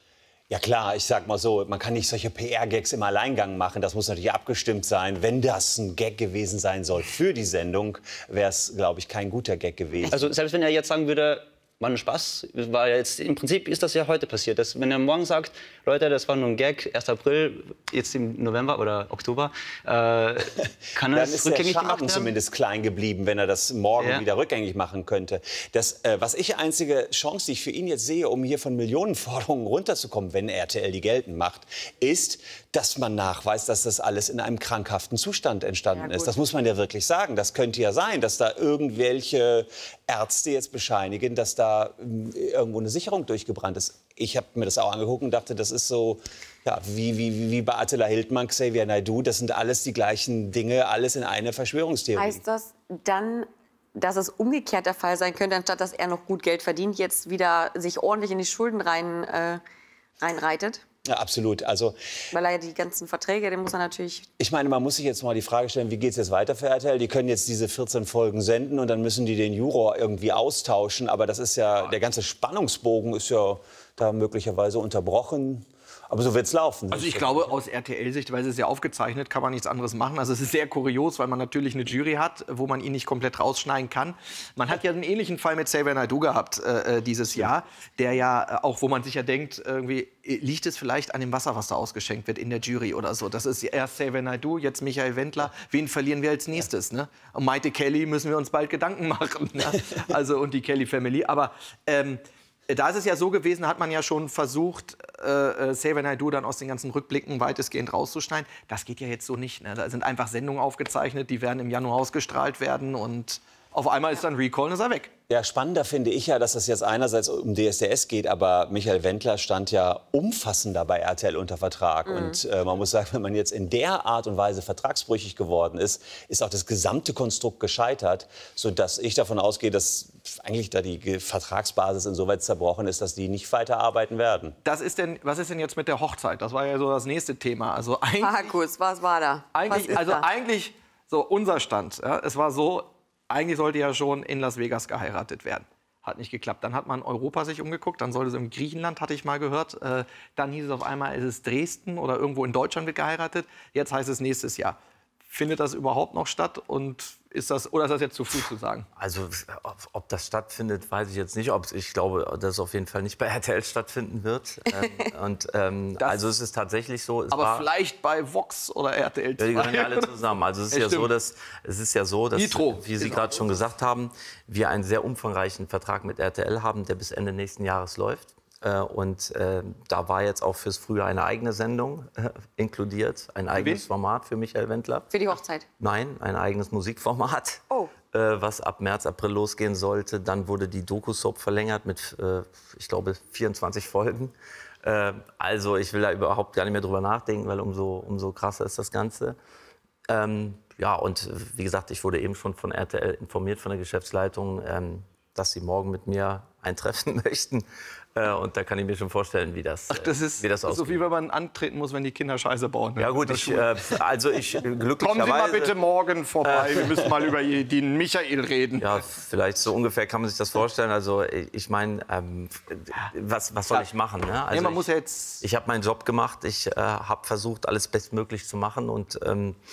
Ja klar, ich sag mal so, man kann nicht solche PR-Gags im Alleingang machen. Das muss natürlich abgestimmt sein. Wenn das ein Gag gewesen sein soll für die Sendung, wäre es, glaube ich, kein guter Gag gewesen. Also selbst wenn er jetzt sagen würde, war ein Spaß, war jetzt, im Prinzip ist das ja heute passiert. Dass, wenn er morgen sagt, Leute, das war nur ein Gag, 1. April, jetzt im November oder Oktober, äh, kann Dann das ist der rückgängig gemacht Schaden werden? zumindest klein geblieben, wenn er das morgen Ja. wieder rückgängig machen könnte. Das, äh, was ich einzige Chance, die ich für ihn jetzt sehe, um hier von Millionenforderungen runterzukommen, wenn RTL die geltend macht, ist, dass man nachweist, dass das alles in einem krankhaften Zustand entstanden Ja, ist. Das muss man ja wirklich sagen. Das könnte ja sein, dass da irgendwelche Ärzte jetzt bescheinigen, dass da ähm, irgendwo eine Sicherung durchgebrannt ist. Ich habe mir das auch angeguckt und dachte, das ist so, ja, wie, wie, wie- wie bei Attila Hildmann, Xavier Naidoo, das sind alles die gleichen Dinge, alles in eine Verschwörungstheorie. Heißt das dann, dass es umgekehrt der Fall sein könnte, anstatt dass er noch gut Geld verdient, jetzt wieder sich ordentlich in die Schulden rein, äh, reinreitet? Ja, absolut. Also Weil er ja die ganzen Verträge, den muss er natürlich. ich meine, man muss sich jetzt mal die Frage stellen, wie geht es jetzt weiter für RTL? Die können jetzt diese 14 Folgen senden und dann müssen die den Juror irgendwie austauschen. Aber das ist ja, der ganze Spannungsbogen ist ja da möglicherweise unterbrochen. Aber so wird es laufen. Also ich glaube, aus RTL-Sicht, weil es ist ja aufgezeichnet, kann man nichts anderes machen. Also es ist sehr kurios, weil man natürlich eine Jury hat, wo man ihn nicht komplett rausschneiden kann. Man hat ja einen ähnlichen Fall mit Xavier Naidoo gehabt äh, äh, dieses Jahr, der ja äh, auch, wo man sich ja denkt, irgendwie äh, liegt es vielleicht an dem Wasser, was da ausgeschenkt wird in der Jury oder so. Das ist erst Xavier Naidoo, jetzt Michael Wendler. Wen verlieren wir als nächstes? Ne? Und Maite Kelly müssen wir uns bald Gedanken machen. Ne? Also und die Kelly Family. Aber ähm, da ist es ja so gewesen, hat man ja schon versucht, äh, äh, Xavier Naidoo dann aus den ganzen Rückblicken weitestgehend rauszuschneiden. Das geht ja jetzt so nicht. Ne? Da sind einfach Sendungen aufgezeichnet, die werden im Januar ausgestrahlt werden und auf einmal ist dann Recall und ist er weg. Ja, spannender finde ich ja, dass es jetzt einerseits um DSDS geht, aber Michael Wendler stand ja umfassender bei RTL unter Vertrag. Und äh, man muss sagen, wenn man jetzt in der Art und Weise vertragsbrüchig geworden ist, ist auch das gesamte Konstrukt gescheitert, sodass ich davon ausgehe, dass eigentlich da die Vertragsbasis insoweit zerbrochen ist, dass die nicht weiter arbeiten werden. Das ist denn, was ist denn jetzt mit der Hochzeit? Das war ja so das nächste Thema. Also eigentlich, Markus, was war da? was eigentlich, ist also da? eigentlich so unser Stand. Ja, es war so, eigentlich sollte ja schon in Las Vegas geheiratet werden. Hat nicht geklappt. Dann hat man Europa sich umgeguckt, dann sollte es in Griechenland, hatte ich mal gehört. Äh, dann hieß es auf einmal, es ist Dresden oder irgendwo in Deutschland wird geheiratet. Jetzt heißt es nächstes Jahr. Findet das überhaupt noch statt? Und ist das, oder ist das jetzt zu früh zu sagen? Also ob, ob das stattfindet, weiß ich jetzt nicht. Ob, ich glaube, dass es auf jeden Fall nicht bei RTL stattfinden wird. ähm, und, ähm, Das- also es ist tatsächlich so. Aber war, vielleicht bei Vox oder RTL Ja, die 2. gehören ja alle zusammen. Also es ist Ja, ja, so, dass es ist ja so, dass Nitro wie Sie ist gerade schon gesagt haben, wir einen sehr umfangreichen Vertrag mit RTL haben, der bis Ende nächsten Jahres läuft. Äh, Und äh, da war jetzt auch fürs Frühjahr eine eigene Sendung äh, inkludiert, ein eigenes Format für Michael Wendler. Für die Hochzeit. Nein, ein eigenes Musikformat, Oh. was ab März, April losgehen sollte. Dann wurde die Doku-Soap verlängert mit, ich glaube, 24 Folgen. Also ich will da überhaupt gar nicht mehr drüber nachdenken, weil umso, umso krasser ist das Ganze. Ähm, ja, und wie gesagt, ich wurde eben schon von RTL informiert, von der Geschäftsleitung, ähm, dass sie morgen mit mir eintreffen möchten. Äh, und da kann ich mir schon vorstellen, wie das, Ach, das äh, ist wie das so ausgeht. wie wenn man antreten muss, wenn die Kinder Scheiße bauen. ne? ja gut, ich, äh, also ich glücklicherweise... Kommen Sie mal bitte morgen vorbei. Wir müssen mal über den Michael reden. Ja, vielleicht so ungefähr kann man sich das vorstellen. Also ich meine, ähm, was, was soll ich machen? Ne? Also nee, man ich, muss jetzt. Ich habe meinen Job gemacht. Ich äh, habe versucht, alles bestmöglich zu machen. Und ähm,